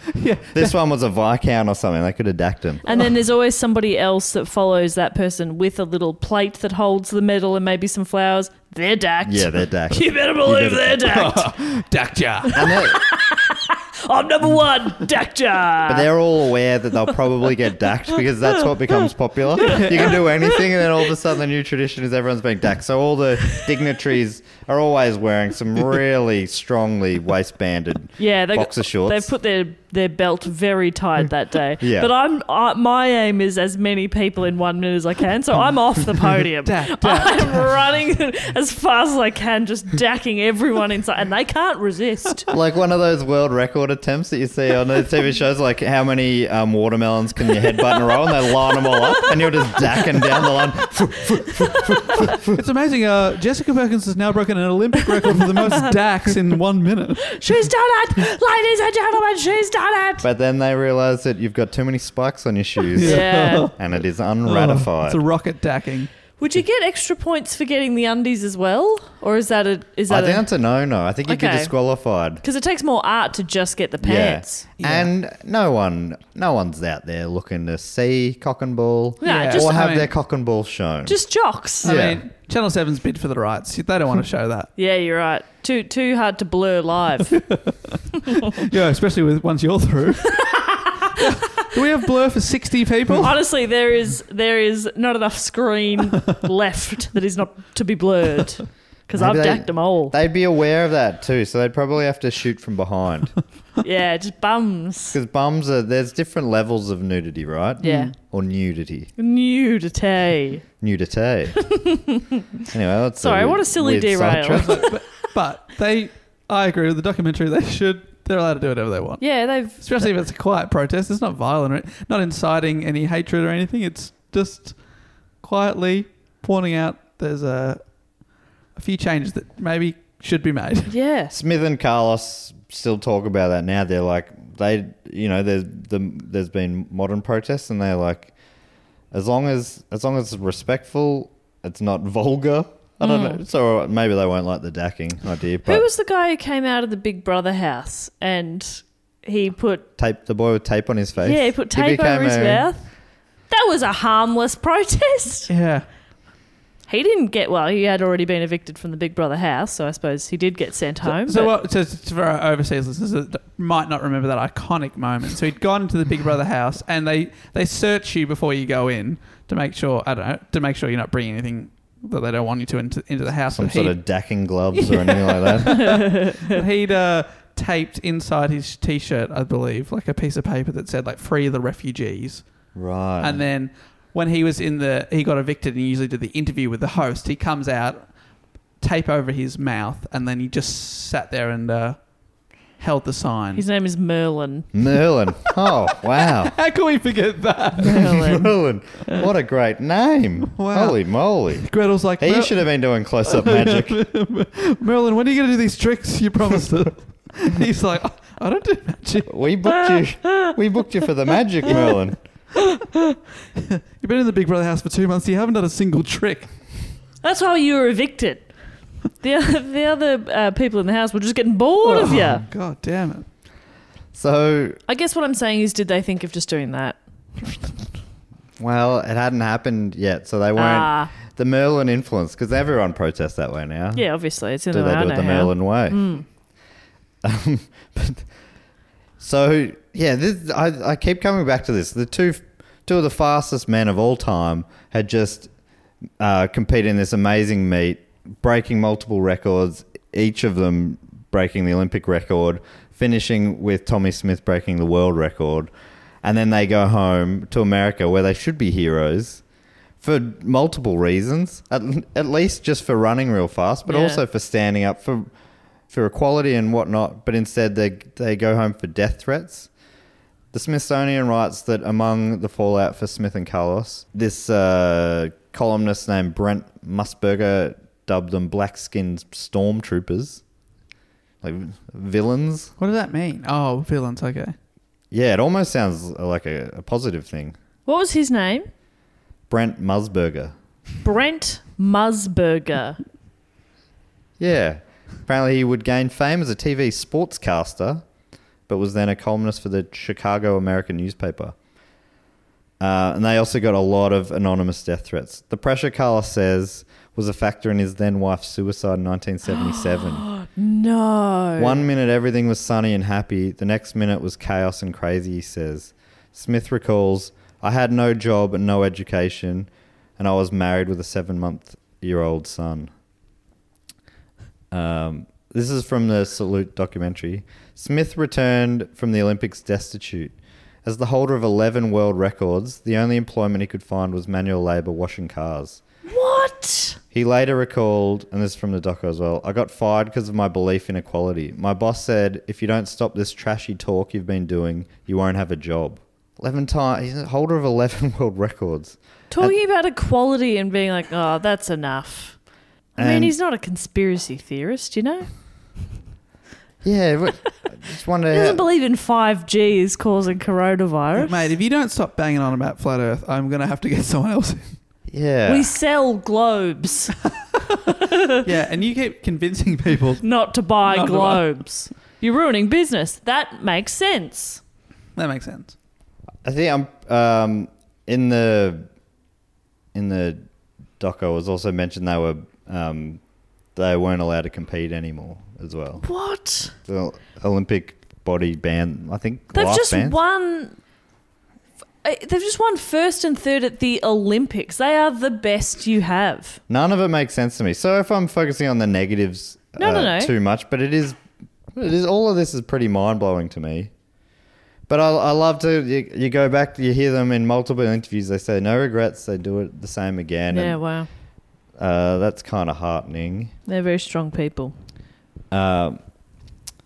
Yeah. This one was a viscount or something. They could have dacked him. And then there's always somebody else that follows that person with a little plate that holds the medal and maybe some flowers. They're dacked. Yeah, they're dacked. You better believe they're dacked. Dacked ya. And they're- I'm number one, dacked ya. but they're all aware that they'll probably get dacked because that's what becomes popular. You can do anything, and then all of a sudden, the new tradition is everyone's being dacked. So all the dignitaries are always wearing some really strongly waistbanded Yeah, they boxer shorts. They've put their, their belt very tight that day. Yeah. But I'm I, my aim is as many people in one minute as I can, so I'm off the podium. Dack, dack, I'm running as fast as I can, just dacking everyone inside, and they can't resist. like one of those world record attempts that you see on those TV shows, like how many um, watermelons can you headbutt in a row, and they line them all up, and you're just dacking down the line. It's amazing. Uh, Jessica Perkins has now broken an Olympic record for the most dacks in one minute. She's done it, ladies and gentlemen. She's done it. But then they realise that you've got too many spikes on your shoes, Yeah. and it is Oh, unratified. it's a rocket dacking. Would you get extra points for getting the undies as well, or is that a is I that think that's a no-no. I think you'd Okay. be disqualified. because it takes more art to just get the pants? Yeah. and no one, no one's out there looking to see cock and ball, Yeah, Yeah. just or have I mean- their cock and ball shown. just jocks. I Yeah. mean, Channel 7's bid for the rights. They don't want to show that. Yeah, you're right. Too too hard to blur live. yeah, especially with once you're through. Do we have blur for 60 people? Honestly, there is there is not enough screen left that is not to be blurred because I've Maybe they- dacked them all. They'd be aware of that too, so they'd probably have to shoot from behind. yeah, just bums. Because bums are there's different levels of nudity, right? Yeah. Or nudity, Nudity. nudity. anyway, that's a Sorry, weird- what a silly weird derail. sidetrack. But they, I agree with the documentary, they should, they're allowed to do whatever they want. Yeah, they've Especially if it's a quiet protest. It's not violent, or not inciting any hatred or anything. It's just quietly pointing out there's a, a few changes that maybe should be made. yeah. Smith and Carlos still talk about that now. They're like they, you know, there's the, there's been modern protests, and they're like, as long as as long as it's respectful, it's not vulgar. I don't know. So maybe they won't like the dacking idea, but Hmm. Who was the guy who came out of the Big Brother house and he put tape the boy with tape on his face. yeah he put tape over became his a- mouth? That was a harmless protest. Yeah. He didn't get well. He had already been evicted from the Big Brother house, so I suppose he did get sent home. So, but- what, so so for our overseas listeners that might not remember that iconic moment. So he'd gone into the Big Brother house, and they they search you before you go in to make sure I don't know to make sure you're not bringing anything that they don't want you to into, into the house. Some But sort he'd- of dacking gloves or anything like that. but he'd uh, taped inside his t-shirt, I believe, like a piece of paper that said like "Free the refugees." Right. And then when he was in the, he got evicted and he usually did the interview with the host. He comes out, tape over his mouth, and then he just sat there and uh, held the sign. His name is Merlin. Merlin. Oh, wow. How can we forget that? Merlin. Merlin. What a great name. Wow. Holy moly. Gretel's like, He Mer- should have been doing close up magic. Merlin, when are you going to do these tricks you promised us? He's like, "Oh, I don't do magic. We booked you. We booked you for the magic, Merlin. You've been in the Big Brother house for two months. You haven't done a single trick. That's why you were evicted. The other, the other uh, people in the house were just getting bored of Oh. you. Oh, God damn it. So, I guess what I'm saying is, did they think of just doing that? well, it hadn't happened yet, so they weren't Ah. the Merlin influence because everyone protests that way now. Yeah, obviously it's in do the they do it the Merlin way? Mm. Um, but, so yeah, this, I, I keep coming back to this. The two two of the fastest men of all time had just uh, competed in this amazing meet, breaking multiple records. Each of them breaking the Olympic record, finishing with Tommy Smith breaking the world record, and then they go home to America where they should be heroes. For multiple reasons, at, at least just for running real fast, but Yeah. also for standing up for for equality and whatnot, but instead they they go home for death threats. The Smithsonian writes that among the fallout for Smith and Carlos, this uh, columnist named Brent Musburger dubbed them black-skinned stormtroopers, like villains. What does that mean? Oh, villains. Okay. Yeah, it almost sounds like a, a positive thing. What was his name? Brent Musburger. Brent Musburger. Yeah. Apparently, he would gain fame as a TV sportscaster, but was then a columnist for the Chicago American newspaper. Uh, and they also got a lot of anonymous death threats. The pressure, Carlos says, was a factor in his then wife's suicide in 1977. No. One minute everything was sunny and happy, the next minute was chaos and crazy, he says. Smith recalls, I had no job and no education, and I was married with a seven month year old son. Um, this is from the Salute documentary. Smith returned from the Olympics destitute. As the holder of 11 world records, the only employment he could find was manual labor washing cars. What? He later recalled, and this is from the doco as well, I got fired because of my belief in equality. My boss said, if you don't stop this trashy talk you've been doing, you won't have a job. 11 times, he's a holder of 11 world records. Talking about equality and being like, oh, that's enough. I mean, And- he's not a conspiracy theorist, you know? Yeah, but I just wonder. He doesn't how- believe in 5G is causing coronavirus. Mate, if you don't stop banging on about flat Earth, I'm gonna have to get someone else. in. yeah. We sell globes, yeah, and you keep convincing people. not to buy Not to buy. globes. You're ruining business. That makes sense. That makes sense. I think I'm um, in the in the doco it was also mentioned they were um, they weren't allowed to compete anymore as well. What? The Olympic body ban, I think They've life just bans. won. eh, They've just won first and third at the Olympics. They are the best you have. None of it makes sense to me. So if I'm focusing on the negatives uh, No, no, no. too much, but it is it is all of this is pretty mind blowing to me. But I, I love to you, you go back you hear them in multiple interviews they say no regrets they do it the same again yeah, and, wow. uh, that's kind of heartening. They're very strong people. Um,